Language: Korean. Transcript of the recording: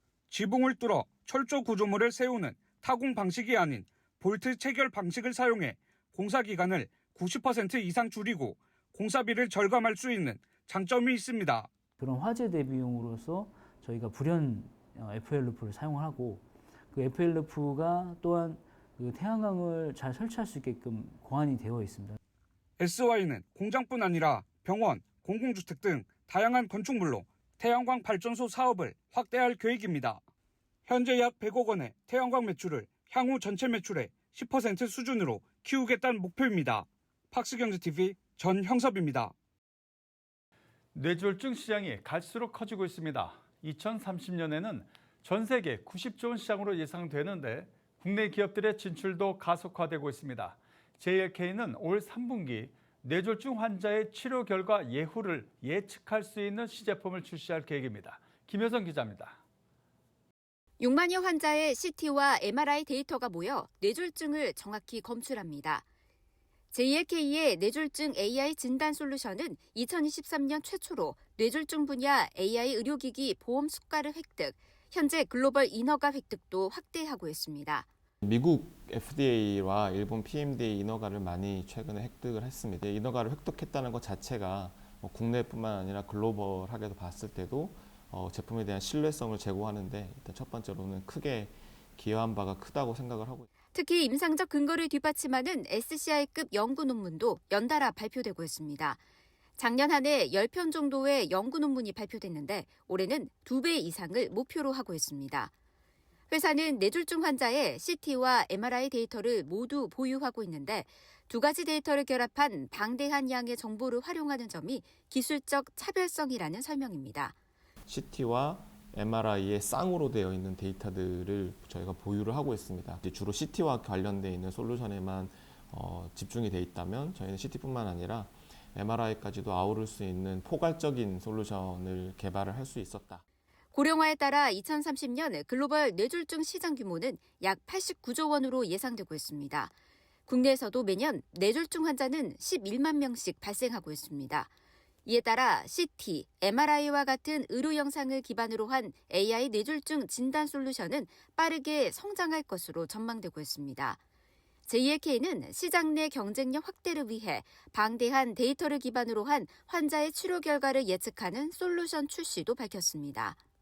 지붕을 뚫어 철조 구조물을 세우는 타공 방식이 아닌 볼트 체결 방식을 사용해 공사 기간을 90% 이상 줄이고 공사비를 절감할 수 있는 장점이 있습니다. 그런 화재 대비용으로서 저희가 불연 FL 루프를 사용하고 그 FL 루프가 또한 그 태양광을 잘 설치할 수 있게끔 고안이 되어 있습니다. SY는 공장뿐 아니라 병원, 공공주택 등 다양한 건축물로 태양광 발전소 사업을 확대할 계획입니다. 현재 약 100억 원의 태양광 매출을 향후 전체 매출의 10% 수준으로 키우겠다는 목표입니다. 팍스경제TV 전형섭입니다. 뇌졸중 시장이 갈수록 커지고 있습니다. 2030년에는 전 세계 90조 원 시장으로 예상되는데 국내 기업들의 진출도 가속화되고 있습니다. JLK는 올 3분기 뇌졸중 환자의 치료 결과 예후를 예측할 수 있는 시제품을 출시할 계획입니다. 김효정 기자입니다. 6만여 환자의 CT와 MRI 데이터가 모여 뇌졸중을 정확히 검출합니다. JLK의 뇌졸중 AI 진단 솔루션은 2023년 최초로 뇌졸중 분야 AI 의료기기 보험 수가를 획득, 현재 글로벌 인허가 획득도 확대하고 있습니다. 미국 FDA와 일본 PMDA 인허가를 많이 최근에 획득을 했습니다. 인허가를 획득했다는 것 자체가 뭐 국내뿐만 아니라 글로벌하게도 봤을 때도 어, 제품에 대한 신뢰성을 제고하는데 일단 첫 번째로는 크게 기여한 바가 크다고 생각을 하고. 특히 임상적 근거를 뒷받침하는 SCI급 연구 논문도 연달아 발표되고 있습니다. 작년 한 해 10편 정도의 연구 논문이 발표됐는데 올해는 2배 이상을 목표로 하고 있습니다. 회사는 뇌졸중 환자의 CT와 MRI 데이터를 모두 보유하고 있는데 두 가지 데이터를 결합한 방대한 양의 정보를 활용하는 점이 기술적 차별성이라는 설명입니다. CT와 MRI의 쌍으로 되어 있는 데이터들을 저희가 보유를 하고 있습니다. 주로 CT와 관련되어 있는 솔루션에만 어, 집중이 돼 있다면 저희는 CT뿐만 아니라 MRI까지도 아우를 수 있는 포괄적인 솔루션을 개발을 할 수 있었다. 고령화에 따라 2030년 글로벌 뇌졸중 시장 규모는 약 89조 원으로 예상되고 있습니다. 국내에서도 매년 뇌졸중 환자는 11만 명씩 발생하고 있습니다. 이에 따라 CT, MRI와 같은 의료 영상을 기반으로 한 AI 뇌졸중 진단 솔루션은 빠르게 성장할 것으로 전망되고 있습니다. JLK는 시장 내 경쟁력 확대를 위해 방대한 데이터를 기반으로 한 환자의 치료 결과를 예측하는 솔루션 출시도 밝혔습니다.